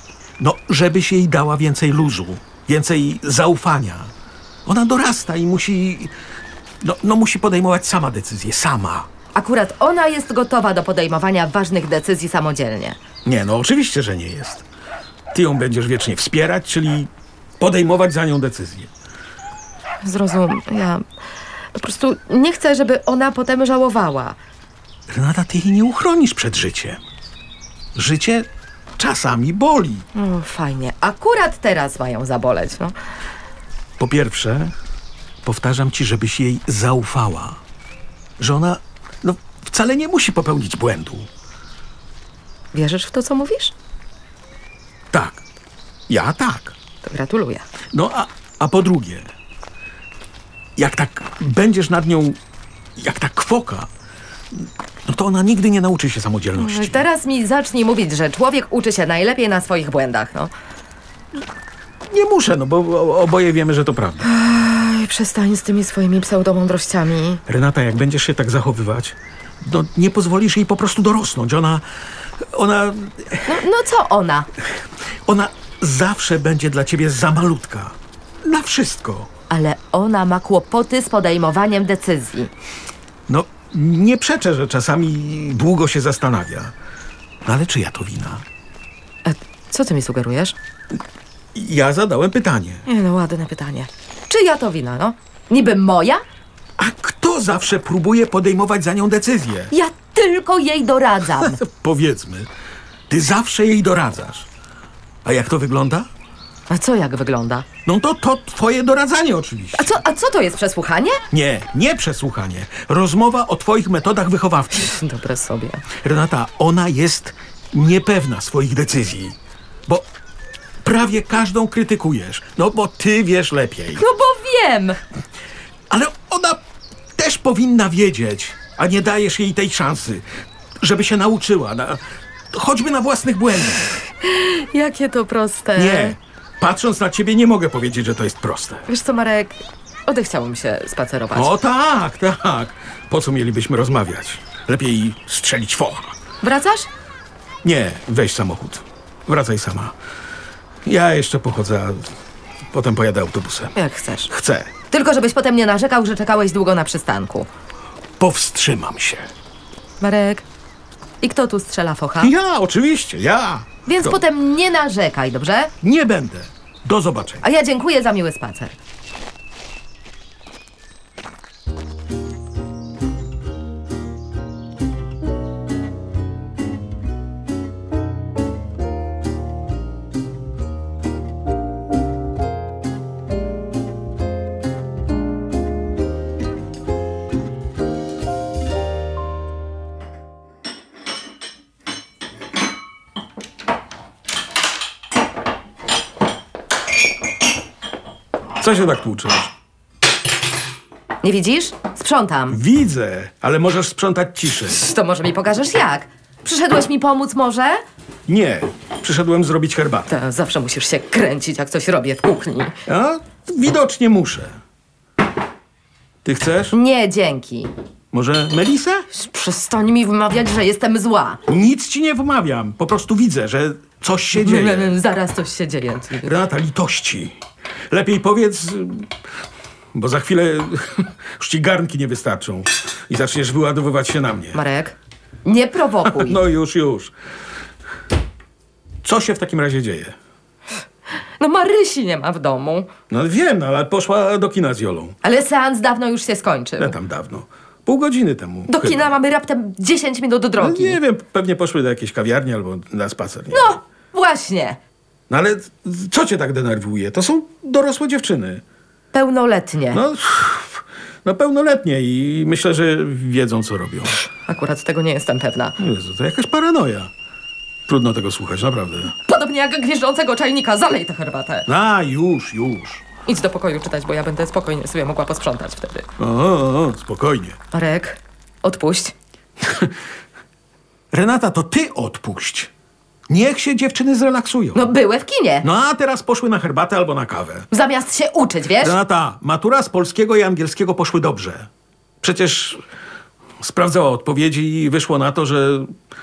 No, żebyś jej dała więcej luzu, więcej zaufania. Ona dorasta i musi. No, no musi podejmować sama decyzje, sama. Akurat ona jest gotowa do podejmowania ważnych decyzji samodzielnie. Nie, no oczywiście, że nie jest. Ty ją będziesz wiecznie wspierać, czyli podejmować za nią decyzje. Zrozum, ja po prostu nie chcę, żeby ona potem żałowała. Renata, ty jej nie uchronisz przed życiem. Życie czasami boli. No, fajnie. Akurat teraz mają zaboleć, no. Po pierwsze, powtarzam ci, żebyś jej zaufała. Że ona no, wcale nie musi popełnić błędu. Wierzysz w to, co mówisz? Tak. Ja tak. To gratuluję. No a, a po drugie, jak tak będziesz nad nią, jak ta kwoka, no to ona nigdy nie nauczy się No i samodzielności. Teraz mi zacznij mówić, że człowiek uczy się najlepiej na swoich błędach, no. Nie muszę, no bo o- oboje wiemy, że to prawda. Oj, przestań z tymi swoimi pseudomądrościami. Renata, jak będziesz się tak zachowywać, no nie pozwolisz jej po prostu dorosnąć. Ona, ona, No, no co ona? ona zawsze będzie dla ciebie za malutka. Na wszystko. Ale ona ma kłopoty z podejmowaniem decyzji. No, nie przeczę, że czasami długo się zastanawia. No ale czyja to wina? E, co ty mi sugerujesz? Ja zadałem pytanie. Nie no, ładne pytanie. Czyja to wina, no? Niby moja? A kto zawsze próbuje podejmować za nią decyzję? Ja tylko jej doradzam. Powiedzmy, ty zawsze jej doradzasz. A jak to wygląda? A co jak wygląda? No to to twoje doradzanie oczywiście. A co, a co to jest przesłuchanie? Nie, nie przesłuchanie. Rozmowa o twoich metodach wychowawczych. Dobre sobie. Renata, ona jest niepewna swoich decyzji. Bo prawie każdą krytykujesz. No bo ty wiesz lepiej. No bo wiem! Ale ona też powinna wiedzieć, a nie dajesz jej tej szansy, żeby się nauczyła. Na, choćby na własnych błędach. Jakie to proste. Nie. Patrząc na ciebie, nie mogę powiedzieć, że to jest proste. Wiesz co, Marek, odechciało mi się spacerować. O tak, tak. Po co mielibyśmy rozmawiać? Lepiej strzelić focha. Wracasz? Nie, weź samochód. Wracaj sama. Ja jeszcze pochodzę, a potem pojadę autobusem. Jak chcesz. Chcę. Tylko żebyś potem nie narzekał, że czekałeś długo na przystanku. Powstrzymam się. Marek, i kto tu strzela focha? Ja, oczywiście, ja. Więc To- potem nie narzekaj, dobrze? Nie będę. Do zobaczenia. A ja dziękuję za miły spacer. Co się tak tłuczysz? Nie widzisz? Sprzątam. Widzę, ale możesz sprzątać ciszej. To może mi pokażesz jak? Przyszedłeś mi pomóc może? Nie, przyszedłem zrobić herbatę. To zawsze musisz się kręcić, jak coś robię w kuchni. A? Widocznie muszę. Ty chcesz? Nie, dzięki. Może Melisę? Przestań mi wmawiać, że jestem zła. Nic ci nie wmawiam. Po prostu widzę, że coś się dzieje. Mm, Zaraz coś się dzieje. Renata, litości. Lepiej powiedz, bo za chwilę już ci garnki nie wystarczą i zaczniesz wyładowywać się na mnie. Marek, nie prowokuj. No. No już, już. Co się w takim razie dzieje? No, Marysi nie ma w domu. No wiem, no, ale poszła do kina z Jolą. Ale seans dawno już się skończył. Ja tam dawno. Pół godziny temu. Do chyba. kina mamy raptem 10 minut do No, drogi. nie wiem, pewnie poszły do jakiejś kawiarni albo na spacer. Nie No, właśnie. No ale co cię tak denerwuje? To są dorosłe dziewczyny. Pełnoletnie. No, no pełnoletnie i myślę, że wiedzą, co robią. Akurat tego nie jestem pewna. Jezu, to jakaś paranoja. Trudno tego słuchać, naprawdę. Podobnie jak gnieżdżącego czajnika, zalej tę herbatę. A, już, już. Idź do pokoju czytać, bo ja będę spokojnie sobie mogła posprzątać wtedy. O, o, o spokojnie. Marek, odpuść. Renata, to ty odpuść. Niech się dziewczyny zrelaksują. No były w kinie. no a teraz poszły na herbatę albo na kawę. Zamiast się uczyć, wiesz? Renata, matura z polskiego i angielskiego poszły dobrze. Przecież sprawdzała odpowiedzi i wyszło na to, że